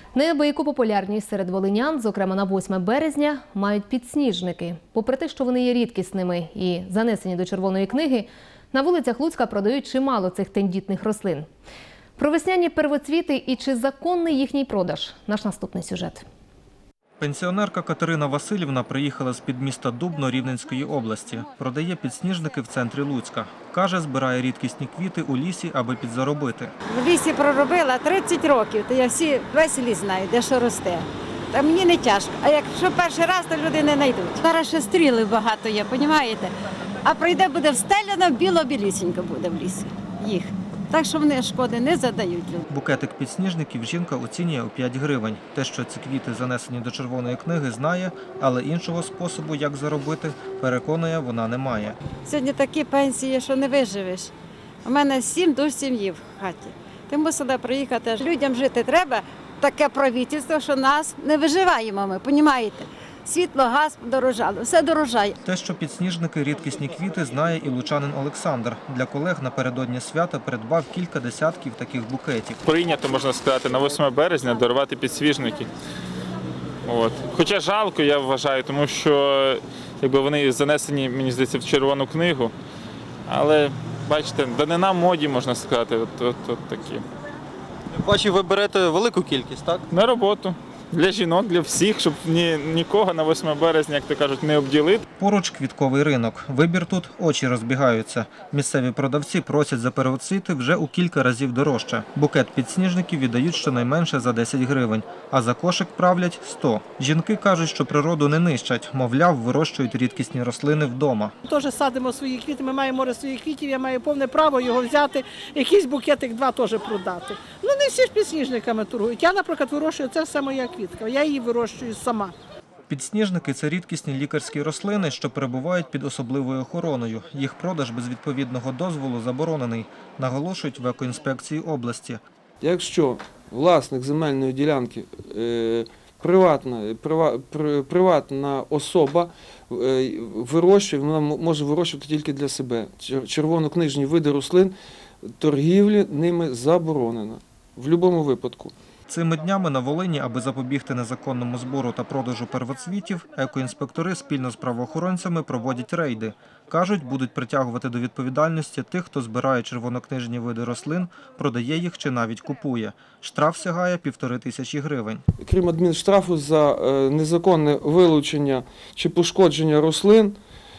Неабияку популярність серед волинян, зокрема на 8 березня, мають підсніжники. Попри те, що вони є рідкісними і занесені до червоної книги, на вулицях Луцька продають чимало цих тендітних рослин. Про весняні первоцвіти і чи законний їхній продаж наш наступний сюжет. Пенсіонерка Катерина Васильівна приїхала з-під міста Дубно Рівненської області. Продає підсніжники в центрі Луцька. Каже, збирає рідкісні квіти у лісі, аби підзаробити. В лісі проробила 30 років, то я всі весь ліс знаю, де що росте. Та мені не тяжко. А якщо перший раз, то люди не знайдуть. Зараз ще стріли багато є, розумієте? А прийде буде встеляно, біло-білісінько буде в лісі їх. Так що вони шкоди не задають. Букетик підсніжників жінка оцінює у 5 гривень. Те, що ці квіти занесені до червоної книги, знає, але іншого способу, як заробити, переконує, вона не має. Сьогодні такі пенсії, що не виживеш. У мене сім душ сім'ї в хаті. Ти мусила приїхати. Людям жити треба. Таке правительство, що нас не виживаємо ми, розумієте? Світло, газ дорожало, все дорожає. Те, що підсніжники рідкісні квіти, знає і лучанин Олександр. Для колег напередодні свята придбав кілька десятків таких букетів. прийнято, можна сказати, на 8 березня дарувати підсвіжники. От. Хоча жалко, я вважаю, тому що якби вони занесені, мені здається, в червону книгу. Але бачите, данина моді, можна сказати, от, от, от такі. Бачу, ви берете велику кількість, так? На роботу. Для жінок, для всіх, щоб ні, нікого на 8 березня, як то кажуть, не обділити. Поруч квітковий ринок. Вибір тут очі розбігаються. Місцеві продавці просять за первоцвіти вже у кілька разів дорожче. Букет підсніжників віддають щонайменше за 10 гривень, а за кошик правлять 100. Жінки кажуть, що природу не нищать, мовляв, вирощують рідкісні рослини вдома. Теж садимо свої квіти, ми маємо море своїх квітів, я маю повне право його взяти, якийсь букетик два теж продати. Ну всі ж підсніжниками торгують. Я, наприклад, вирощую, це все моя квітка. Я її вирощую сама. Підсніжники це рідкісні лікарські рослини, що перебувають під особливою охороною. Їх продаж без відповідного дозволу заборонений, наголошують в екоінспекції області. Якщо власник земельної ділянки е, приватна, прива, приватна особа е, вирощує, вона може вирощувати тільки для себе. Чер- Червонокнижні види рослин, торгівлі ними заборонена в будь-якому випадку. Цими днями на Волині, аби запобігти незаконному збору та продажу первоцвітів, екоінспектори спільно з правоохоронцями проводять рейди. Кажуть, будуть притягувати до відповідальності тих, хто збирає червонокнижні види рослин, продає їх чи навіть купує. Штраф сягає півтори тисячі гривень. Крім адмінштрафу за е, незаконне вилучення чи пошкодження рослин,